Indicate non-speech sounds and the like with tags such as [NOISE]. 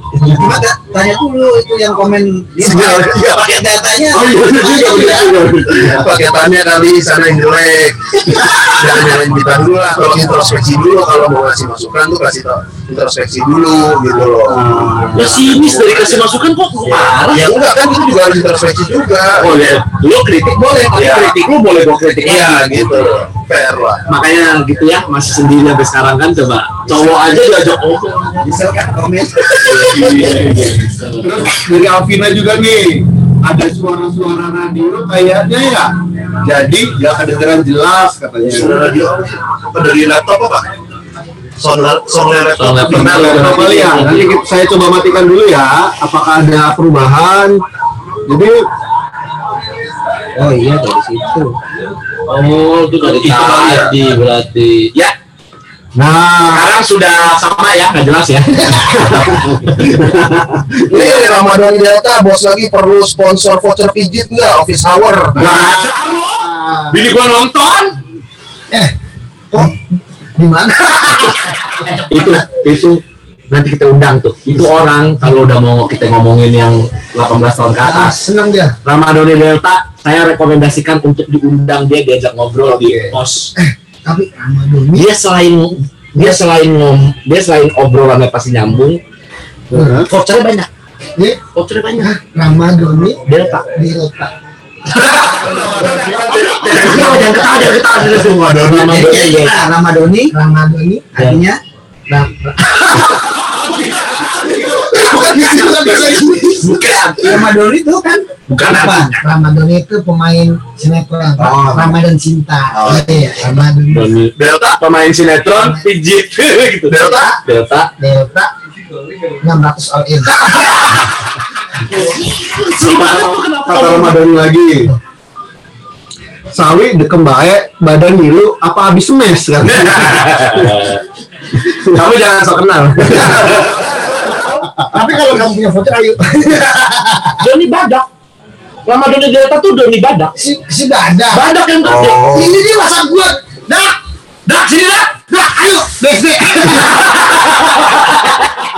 Tanya dulu itu yang komen dia Iya, iya. pakai datanya. Oh iya, iya, iya, iya, iya. Paketannya kali sana yang jelek. Jangan jangan kita dulu lah. Kalau introspeksi dulu, kalau mau ngasih masukan tuh kasih tau introspeksi dulu gitu loh. Ya sinis dari kasih masukan kok parah. Ya enggak kan itu juga harus introspeksi juga. Oh ya, lu kritik boleh, tapi Iya. kritik lu boleh gua kritik Iya lagi. gitu. Fair lah. Makanya gitu ya, masih sendiri sampai sekarang kan coba cowok aja diajak ngomong. Bisa kan komen. Terus dari Alvina juga nih, ada suara-suara radio kayaknya ya. Jadi ya kedengeran jelas katanya. Suara radio apa dari laptop apa? Laptop. Kali ya. Nanti kita- saya coba matikan dulu ya. Apakah ada perubahan? Jadi Oh iya dari situ. Oh, itu dari ya. tadi berarti. Ya, Nah, sekarang sudah sama ya, nggak jelas ya. [LAUGHS] Ini Ramadan Delta bos lagi perlu sponsor voucher pijit nggak office hour? Ada lu. Bini gua nonton. Eh, kok di mana? [LAUGHS] itu itu nanti kita undang tuh itu orang kalau udah mau kita ngomongin yang 18 tahun ke Ah, atas senang dia. Ramadan Delta saya rekomendasikan untuk diundang dia diajak ngobrol di pos Tapi Ramadan dia selain dia selain ngom dia selain obrolannya pasti nyambung vouchernya banyak. Dia vouchernya banyak. Ah, Ramadan ini Delta. Ketawa ketawa semua Delta. Nah, Ramadoni Ramadan ini artinya [LAUGHS] Bukan gitu, bukan gitu. bukan Ramadoni itu kan bukan apa? Ramadan itu pemain sinetron. Oh. Ramadan cinta. Oh. Iya, Ramadan Delta pemain sinetron pijit gitu Delta Delta Delta 600 all in. kata Ramadan lagi. Sawi dekem bae badan ngilu apa habis mes kan? [LAUGHS] kamu jangan sok kenal [LAUGHS] Tapi kalau kamu punya voucher ayo. [LAUGHS] Doni Badak Ramadan Delta tuh Doni Badak si si Dada. Badak yang gede Oh. Ini dia masa gua. Dah, Dak sini dak dah, ayo, BSD. [LAUGHS]